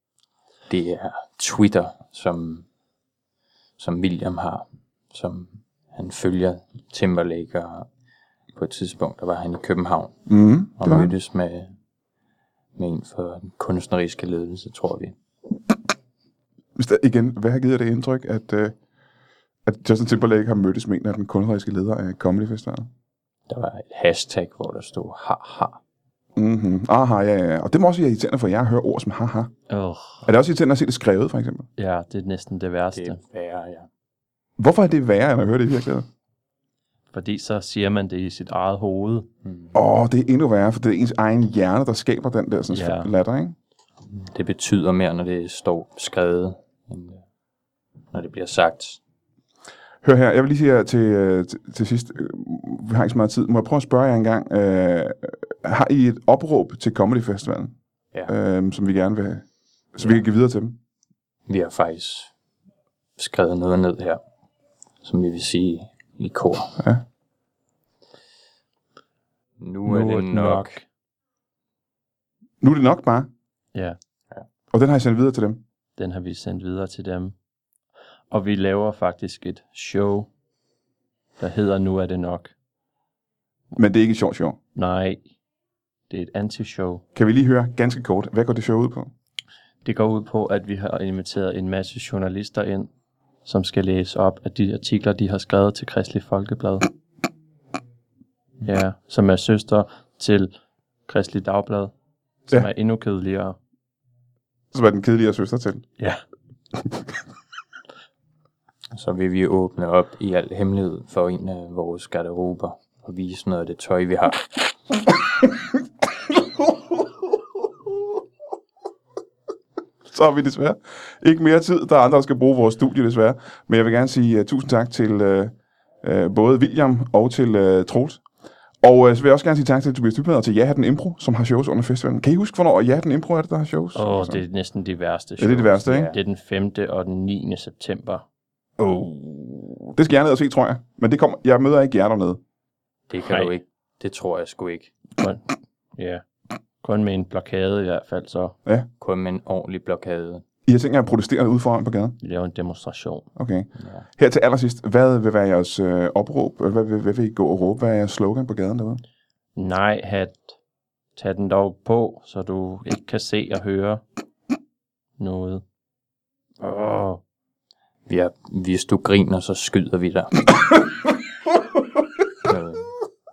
Det er Twitter, som, som William har, som han følger Timberlake, og på et tidspunkt, der var han i København Mm. og Det var. mødtes med, med en for den kunstneriske ledelse, tror vi. Hvis der- Igen, hvad har givet jer det indtryk, at, øh, at Justin Timberlake har mødtes med en af den kunstneriske leder af Comedy Festivalen? Der var et hashtag, hvor der stod haha. Mm-hmm. Aha, ja, ja, ja. Og det må også være irriterende for jer at høre ord som haha. Ugh. Er det også irriterende at se det skrevet, for eksempel? Ja, det er næsten det værste. Det er værre, ja. Hvorfor er det værre, end at høre det i virkeligheden? Fordi så siger man det i sit eget hoved. Åh, oh, det er endnu værre, for det er ens egen hjerne, der skaber den der sådan, Ja. yeah. latter, ikke? Det betyder mere, når det står skrevet, end øh, når det bliver sagt. Hør her, jeg vil lige sige her til, øh, til, til sidst, øh, vi har ikke så meget tid, må jeg prøve at spørge jer en gang, øh, har I et opråb til Comedy Festivalen, Ja. øh, som vi gerne vil have, så vi kan give videre til dem? Vi har faktisk skrevet noget ned her, som vi vil sige i kor. Ja. Nu er det nok. Nu er det nok bare, Ja, og den har jeg sendt videre til dem. den har vi sendt videre til dem. Og vi laver faktisk et show, der hedder Nu er det nok. Men det er ikke et sjovt show. Nej, det er et anti-show. Kan vi lige høre ganske kort, hvad går det show ud på? Det går ud på, at vi har inviteret en masse journalister ind, som skal læse op af de artikler, de har skrevet til Kristelig Folkeblad. Ja, som er søster til Kristelig Dagblad, som Ja. ja. er endnu kedeligere. Så var den kedelige søster til. Ja. Så vil vi åbne op i al hemmelighed for en af vores garderober og vise noget af det tøj, vi har. Så har vi desværre ikke mere tid. Der er andre, der skal bruge vores studie desværre. Men jeg vil gerne sige uh, tusind tak til uh, uh, både William og til uh, Troels. Og uh, så vil jeg også gerne sige tak til Tobias Dybmed og til Ja den Impro, som har shows under festivalen. Kan I huske, hvornår Ja den Impro er det, der har shows? Åh, oh, det er næsten det værste Ja, det er det værste, ikke? Det er den 5. og den 9. september. Oh. Det skal jeg ned og se, tror jeg. Men det kommer, jeg møder ikke jer dernede. Det kan Hej. du ikke. Det tror jeg sgu ikke. Kun, ja. Kun med en blokade i hvert fald, så Kun med en ordentlig blokade. I har tænkt jer at protestere ude foran på gaden? vi laver en demonstration. Okay. Her til allersidst, hvad vil være jeres øh, opråb? Eller Hvad vil, hvad vil I gå og råbe? Hvad er jeres slogan på gaden derude? Nej, hat. Tag den dog på, så du ikke kan se og høre noget. Åh, oh, Vi er, hvis du griner, så skyder vi dig. Øh,